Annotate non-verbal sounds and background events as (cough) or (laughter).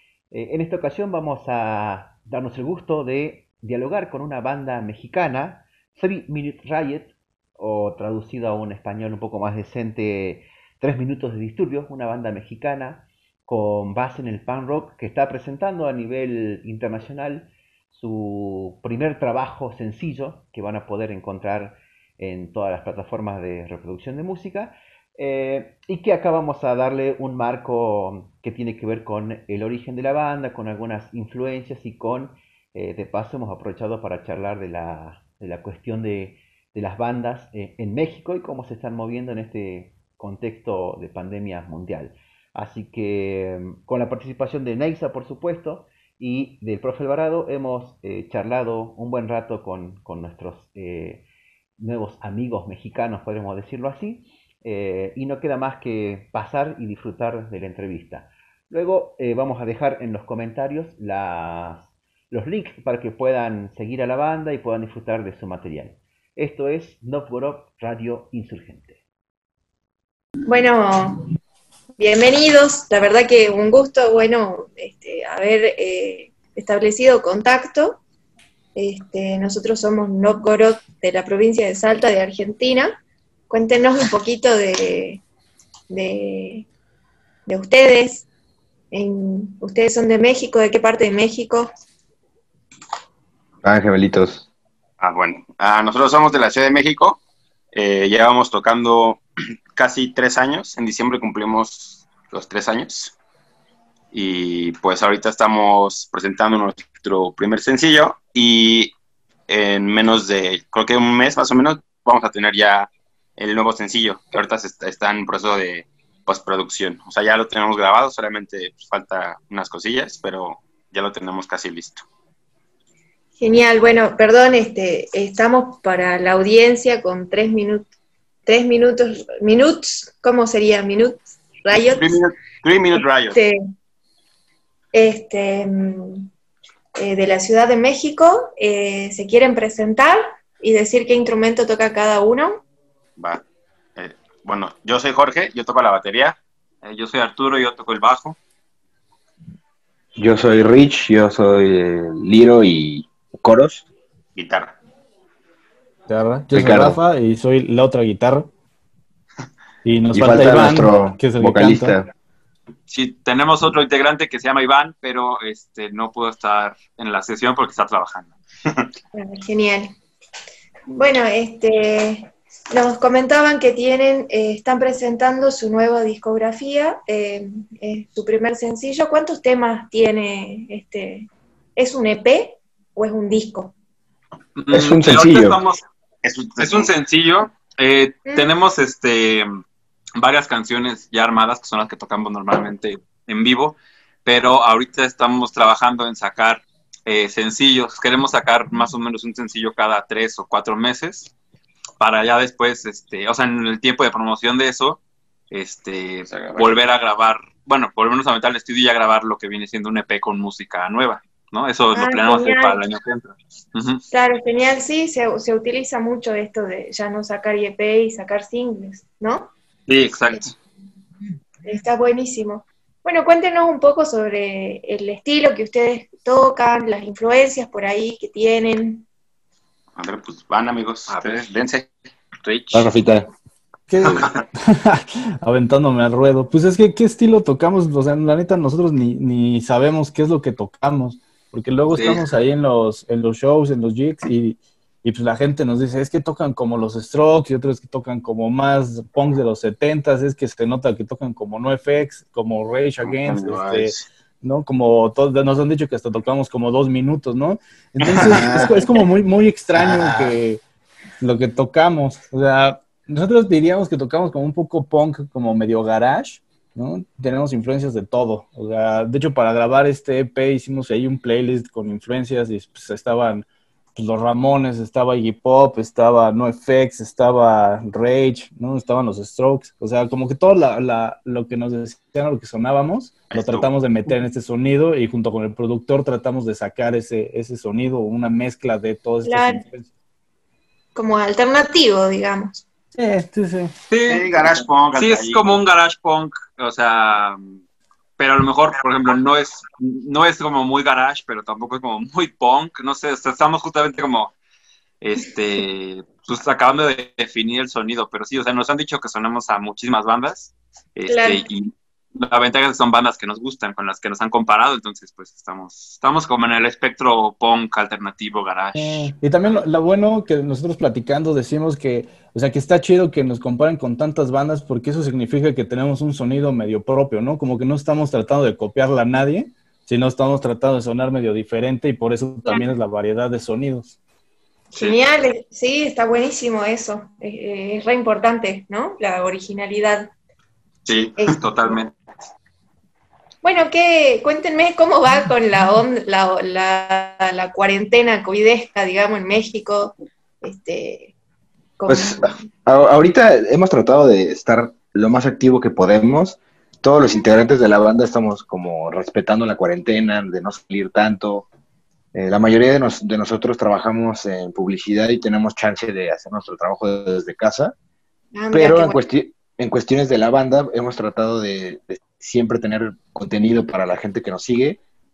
Eh, en esta ocasión vamos a darnos el gusto de dialogar con una banda mexicana, Three Minute Riot, o traducido a un español un poco más decente, Tres Minutos de Disturbios, una banda mexicana con base en el punk rock que está presentando a nivel internacional su primer trabajo sencillo que van a poder encontrar en todas las plataformas de reproducción de música eh, y que acá vamos a darle un marco que tiene que ver con el origen de la banda, con algunas influencias y con, eh, de paso, hemos aprovechado para charlar de la, de la cuestión de, de las bandas eh, en México y cómo se están moviendo en este contexto de pandemia mundial. Así que con la participación de Neisa, por supuesto, y del profe Alvarado, hemos charlado un buen rato con, con nuestros nuevos amigos mexicanos, podemos decirlo así. Eh, y no queda más que pasar y disfrutar de la entrevista. Luego eh, vamos a dejar en los comentarios los links para que puedan seguir a la banda y puedan disfrutar de su material. Esto es Novgorod Radio Insurgente. Bueno, bienvenidos. La verdad que un gusto, bueno, este, haber eh, establecido contacto. Este, nosotros somos Novgorod de la provincia de Salta, de Argentina. Cuéntenos un poquito de, de, ustedes. ¿Ustedes son de México? ¿De qué parte de México? Ah, gemelitos. Ah, bueno. Ah, nosotros somos de la Ciudad de México. Eh, llevamos tocando (clears throat) casi tres años. En diciembre cumplimos los tres años. Y pues ahorita estamos presentando nuestro primer sencillo y en menos de, creo que un mes más o menos, vamos a tener ya el nuevo sencillo, que ahorita está, en proceso de postproducción. O sea, ya lo tenemos grabado, solamente pues, falta unas cosillas, pero ya lo tenemos casi listo. Genial, bueno, perdón, este, estamos para la audiencia con tres minutos, tres minutos, minutos, ¿cómo sería? Minutos, rayos. Three minute, rayos. Este, este mm, eh, de la Ciudad de México, eh, ¿se quieren presentar y decir qué instrumento toca cada uno? Va. Eh, bueno, yo soy Jorge, yo toco la batería. Eh, yo soy Arturo, yo toco el bajo. Yo soy Rich, yo soy eh, Liro y coros. Guitarra. Guitarra. Yo soy Rafa y soy la otra guitarra. Y nos falta, Iván, que es el vocalista. Sí, tenemos otro integrante que se llama Iván, pero este no pudo estar en la sesión porque está trabajando. (laughs) Genial. Bueno, este, nos comentaban que tienen, eh, están presentando su nueva discografía, eh, su primer sencillo. ¿Cuántos temas tiene este? ¿Es un EP o es un disco? Es un mm, sencillo. es, un, sencillo. Eh, mm. Tenemos este varias canciones ya armadas que son las que tocamos normalmente en vivo, pero ahorita estamos trabajando en sacar sencillos. Queremos sacar más o menos un sencillo cada tres o cuatro meses para ya después, este, o sea, en el tiempo de promoción de eso, este, volver a grabar, bueno, volvernos a meter al estudio y a grabar lo que viene siendo un EP con música nueva, ¿no? Eso lo ah, planeamos hacer para el año que entra. Claro, genial, sí, se, se, utiliza mucho esto de ya no sacar EP y sacar singles, ¿no? Sí, exacto. Está buenísimo. Bueno, cuéntenos un poco sobre el estilo que ustedes tocan, las influencias por ahí que tienen. A ver, pues van amigos, a ver, dense. Rich. Rafita. (laughs) (laughs) Aventándome al ruedo. Pues es que, ¿qué estilo tocamos? O sea, la neta, nosotros ni, ni sabemos qué es lo que tocamos. Porque luego estamos ahí en los, en los shows, en los jigs, y, y, pues la gente nos dice, es que tocan como los Strokes, y otros que tocan como más punks de los 70 es que se nota que tocan como NoFX, como Rage Against, este, ¿no? Como todos nos han dicho que hasta tocamos como dos minutos, ¿no? Entonces (laughs) es, como muy, muy extraño que lo que tocamos, o sea, nosotros diríamos que tocamos como un poco punk, como medio garage, ¿no? Tenemos influencias de todo, o sea, de hecho para grabar este EP hicimos ahí un playlist con influencias y pues estaban los Ramones, estaba Iggy Pop, estaba NoFX, estaba Rage, ¿no? Estaban los Strokes. O sea, como que todo lo que nos decían, lo que sonábamos, lo tratamos de meter en este sonido y junto con el productor tratamos de sacar ese, ese sonido, una mezcla de todas estas Como alternativo, digamos. Sí, sí, sí. Sí, garage punk. sí es como un garage punk, o sea, pero a lo mejor, por ejemplo, no es, no es como muy garage, pero tampoco es como muy punk, no sé, o sea, estamos justamente como, este, pues acabando de definir el sonido, pero sí, o sea, nos han dicho que sonamos a muchísimas bandas, este, Claro. y la ventaja es que son bandas que nos gustan, con las que nos han comparado, entonces, pues estamos, estamos como en el espectro punk alternativo garage. Eh, y también lo, lo bueno que nosotros platicando decimos que, o sea, que está chido que nos comparen con tantas bandas porque eso significa que tenemos un sonido medio propio, ¿no? Como que no estamos tratando de copiarla a nadie, sino estamos tratando de sonar medio diferente y por eso también es la variedad de sonidos. Genial, eh, sí, está buenísimo eso. Es, es re importante, ¿no? La originalidad. Sí, Es- totalmente. Bueno, ¿qué? cuéntenme cómo va con la, on- la, la, la cuarentena covidesca, digamos, en México. Este, Pues a- ahorita hemos tratado de estar lo más activo que podemos. Todos los integrantes de la banda estamos como respetando la cuarentena, de no salir tanto. Eh, la mayoría de, nos- de nosotros trabajamos en publicidad y tenemos chance de hacer nuestro trabajo desde casa. Ah, mira, Pero en, bueno. En cuestiones de la banda hemos tratado de, de siempre tener contenido para la gente que nos sigue.